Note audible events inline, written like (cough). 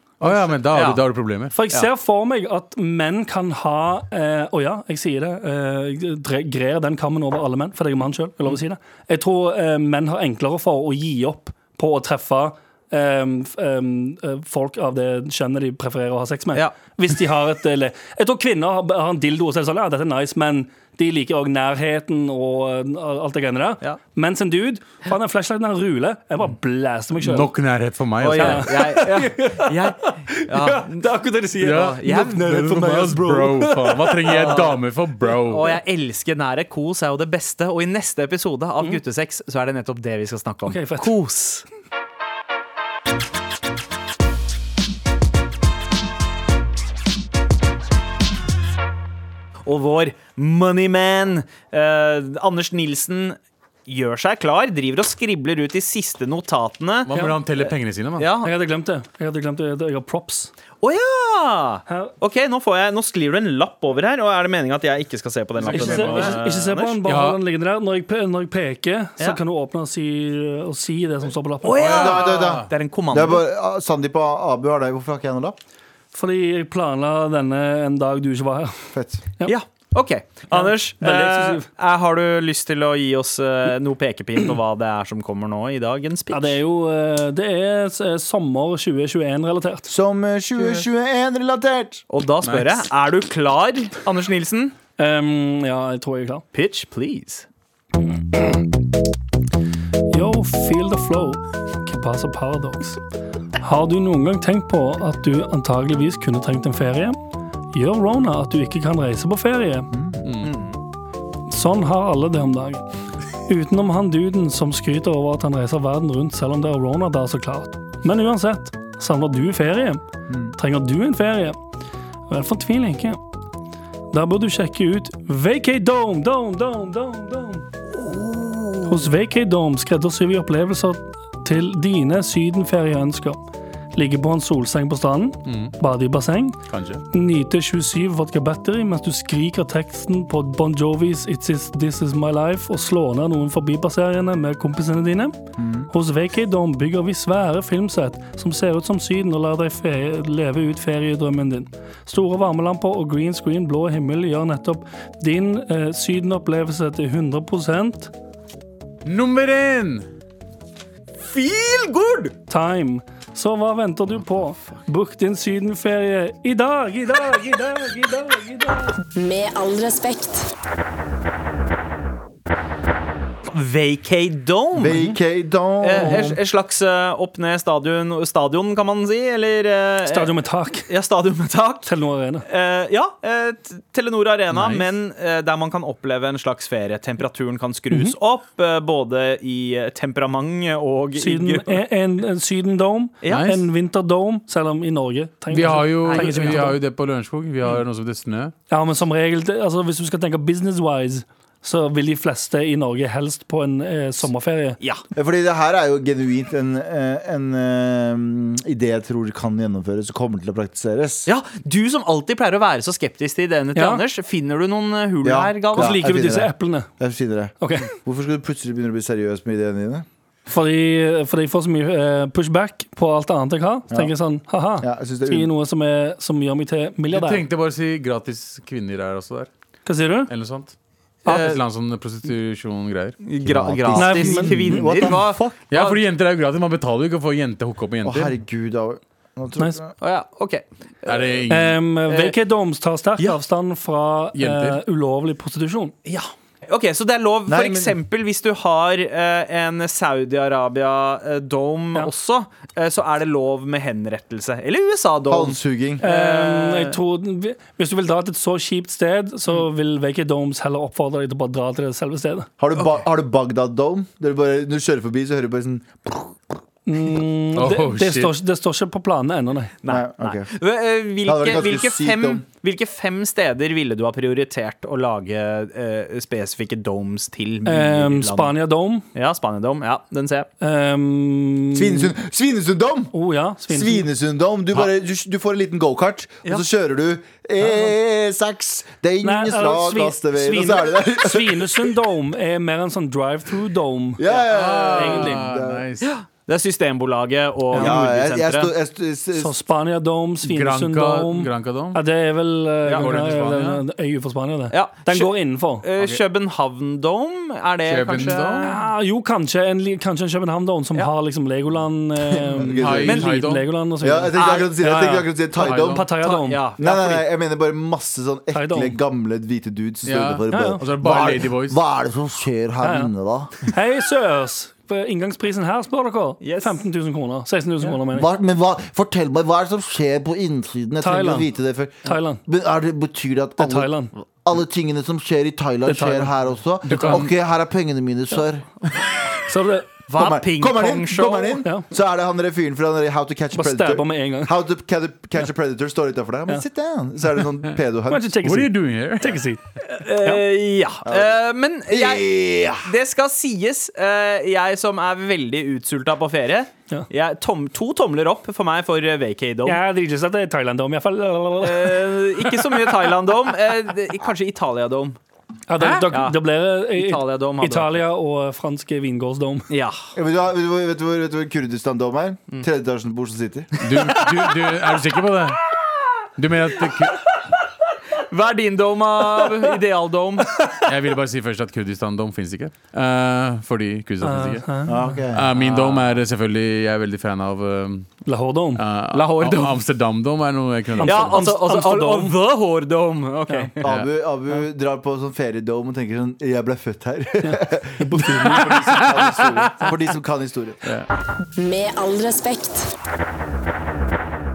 Å ja, men da har Ja. du, da har du problemer. For jeg ser for meg at menn kan ha eh, Å ja, jeg sier det. Eh, jeg dre- grer den kammen over alle menn, for jeg er mann sjøl. Si det. jeg tror eh, menn har enklere for å gi opp på å treffe eh, f- eh, folk av det kjønnet de prefererer å ha sex med. Ja. Hvis de har et eller, Jeg tror kvinner har, har en dildo og så er det sånn, ja, dette er nice, men de liker òg nærheten og eh, alt det greiene der. Ja. Mens en dude, faen, den flashlighten han ruler, jeg bare blaster meg sjøl. Nok nærhet for meg. og altså. jeg, jeg, jeg, jeg, ja. Det er akkurat det de sier. Ja, jeg- nok nærhet for meg, ass, bro. faen. Hva trenger (laughs) jeg dame for, bro? Og jeg elsker nære. Kos er jo det beste. Og i neste episode av Guttesex så er det nettopp det vi skal snakke om. Mm. Ok, fett. Kos. Og vår moneyman, eh, Anders Nilsen, gjør seg klar. Driver og skribler ut de siste notatene. Man burde han telle pengene sine, mann. Ja. Jeg hadde glemt det. Jeg hadde glemt det. Jeg har props. Å ja! Her. OK, nå, får jeg, nå skriver du en lapp over her, og er det meninga at jeg ikke skal se på den Ikke lappen? se, ikke, ikke se på den, bare Ja. hold den liggende der. Når jeg, pe- når jeg peker, så Ja. kan du åpne og si, og si det som står på lappen. Å ja! Da, da, da. Det er en Det kommando. er bare, ah, Sandeep og Abu har deg. Hvorfor har ikke jeg noe lapp? Fordi jeg planla denne en dag du ikke var her. Fett. Ja, ok Anders, veldig eh, eksklusiv. eh, har du lyst til å gi oss eh, noe pekepinn på hva det er som kommer nå i dagens pitch? Ja, det er jo eh, Det er s- eh, sommer 2021-relatert. Som eh, 2021-relatert. Og da spør jeg, er du klar, Anders Nilsen? Um, ja, jeg tror jeg er klar. Pitch, please Yo, feel the flow. Que pasa paradox? Har du noen gang tenkt på at du antageligvis kunne trengt en ferie? Gjør Rona at du ikke kan reise på ferie? Sånn har alle det om dagen. Utenom han duden som skryter over at han reiser verden rundt selv om det er Rona der, så klart. Men uansett, savner du ferie? Trenger du en ferie? Vel, fortvil ikke. Der bør du sjekke ut Vacay Dome, Dome, Dome, Dome, Dome. Hos VK Dome skreddersyr vi opplevelser til dine sydenferieønsker. Ligge på en solseng på stranden, bade i basseng, Kanskje. nyte 27 vodka battery mens du skriker teksten på Bon Jovis It's Is, This Is My Life og slår ned noen forbipasserende med kompisene dine. Hos VK Dome bygger vi svære filmsett som ser ut som Syden og lar deg fe leve ut feriedrømmen din. Store varmelamper og green screen blå himmel gjør nettopp din eh, sydenopplevelse til 100 Nummer én! Feel good! Time. Så hva venter du på? Book din sydenferie i dag, i dag, i dag, i (laughs) dag. Eh. i dag Med all respekt. Vacay Dome. Eh, Vacadon. Et et slags eh, opp ned stadion, stadion, kan man si. Eller eh, Stadion med tak. Ja, stadion med tak. Telenor Arena. Eh, ja, eh, t- Telenor Arena, Nice. men eh, der man kan oppleve en slags ferie. Temperaturen kan Mhm. skrus opp, eh, både i eh, temperament og i Syden, E. gru- en, en, en Sydendome. Ja. Nice. En Vinterdome, selv om i Norge trenger Vi man har jo, ikke- trenger ikke vi har jo vinterdome. det på Lørenskog. Vi har noe som heter Snø. Ja, men som regel, det- altså, hvis du skal tenke business-wise, så vil de fleste i Norge helst på en eh, sommerferie. Ja. Eh, Fordi det her er jo genuint en, eh, en eh, idé jeg tror kan gjennomføres og kommer til å praktiseres. ja. Du som alltid pleier å være så skeptisk til ideene til Ja. Anders, finner du noen eh, hull Ja. her, Ja. Galvan? Hvordan liker du jeg finner disse det. eplene? Jeg sier det. Ok, Hvorfor skal du plutselig begynne å bli seriøs med ideene dine? fordi, fordi jeg får så mye eh, pushback på alt annet jeg har. Så tenker jeg sånn, haha, Ja, jeg synes det er si un- noe som, er, som gjør meg til Du milliardær. trengte bare å si 'gratis kvinner' her også der. Hva sier du? Eller noe sånt. Ja. Et eller annet sånn prostitusjon-greier. Gra gratis Nei, men- What kvinner? the Hva? Ja, fordi jenter er jo gratis. Man betaler jo ikke for å få jente hooke opp med Å, jenter. herregud. da- Nå tror Nice. jeg- Å ja, OK. er det ingen... Um, VK Doms tar sterk ja. avstand fra eh, Jenter. ulovlig prostitusjon. Ja. Ok, Så det er lov Nei, for men- eksempel hvis du har eh, en Saudi-Arabia-dome Ja. også, eh, så er det lov med henrettelse. Eller USA-dome. Halshuging. Um, jeg tror, hvis du vil dra til et så kjipt sted, så vil VK Doms heller oppfordre deg til å bare dra til det selve stedet. Har du, ba har du Bagdad Dome? Der du bare, når du kjører forbi, så hører du bare sånn Mm, det, Oh, det, shit. står, ikke- det står ikke på planene ennå, nei. Nei. Nei, nei. ok. Eh, hadde vært Hvilke, ganske hvilke, sykt fem, om- hvilke fem steder ville du ha prioritert å lage eh, spesifikke domes til? byer i Um, landet? Spania Dome. Ja, Spania-dome. Ja, den ser jeg. Um, Svinesund Svinesund Dome! Oh, ja, Svinesund. Svinesund Dome. Du, bare, du, du får en liten gokart, Ja. og så kjører du E6 Det er Nei, ingen eller slag Svi- lastebil, og Svine- så er det der. (laughs) Svinesund Dome er mer en sånn drive-through dome. Ja, ja, ja. Egentlig. Ah, nice. Det er Systembolaget og Ja, jeg, jeg, sto- Nordbysenteret. jeg, sto- jeg, Så Spania Dome, Svinesund Granca, Dome Granca Dome. Ja, det er vel eh, Ja, går den til Spania? en- en øye for Spania, det. Ja. Den Kjø- går innenfor. Eh, København-dome, er det København? kanskje Ja, Ah, jo, kanskje en, li- kanskje en København-dome som har liksom (laughs) Legoland. Eh, Hai- men Hai liten Dome. Legoland og så ja, jeg videre. tenkte akkurat å si det. Jeg tenkte akkurat å si Thai Dome. Pattaya-dome. Ja, Nei, nei, nei, jeg mener bare masse sånn Thai ekle, Dome. gamle hvite dudes som står Ja. Ja, utenfor. ja. bare, Og så er det bare hva er- Ladyboys. Hva er det som skjer her Ja, ja. inne, da? Hei, søs! Inngangsprisen her, spør dere. Yes. 15 000 kroner. 16 000 kroner, mener jeg. Hva, men hva, fortell meg, hva er det som skjer på innsiden? Jeg trenger Thailand. å vite det før. Thailand. Men er det, betyr det at Det er alle, Thailand. alle tingene som skjer i Thailand, Det er Thailand. skjer her også? kan- Ok, her er pengene mine, sir. Så er det Hva er Kommer- Kommer han inn, pingpongshow? kommer han inn. Ah, Ja. så er det han der fyren fra den der How to Catch a Bare stabber Predator. med en gang. How to ca- Catch a Predator står utafor deg. Men sit down! Så er (laughs) det sånn Why pedo-hug. don't you take a What are you seat? doing here? Take a seat. Eh, ja. Eh, men jeg, det skal sies, eh, jeg som er veldig utsulta på ferie Ja. jeg, tom, To tomler opp for meg for eh, Vacay-dome. Ja, det er ikke sånn at det er Thailand-dome, iallfall. Ja, Eh, ikke så mye Thailand-dome. Eh, det- kanskje Italia-dome. det, det, Ja. det blir eh, Italia-dome hadde vært- Italia og fransk vingårdsdome. Ja. Ja, vet, du, hva- vet, du, hvor- vet, du, hvor- vet du hvor Kurdistan-dom er? Mm. Tredje etasjen på Oslo (laughs) City. Du, du, du, er du sikker på det? Du mener at ku- Hva er din dome av ideal-dome? Jeg ville bare si først at Kurdistan-dom fins ikke. Eh, fordi Kurdistan fins ikke. Ah, ok. Eh, min dom er selvfølgelig Jeg er veldig fan av eh, Lahore-dome. eh, Lahore dom. Amsterdam-dom. er noe jeg kunne Ja, altså, altså Amsterdam. og- og The Whore-dome. Ok. Abu, Abu drar på sånn feriedome og tenker sånn Jeg ble født her. (laughs) For de som kan historien. For de som kan historien. Med all respekt.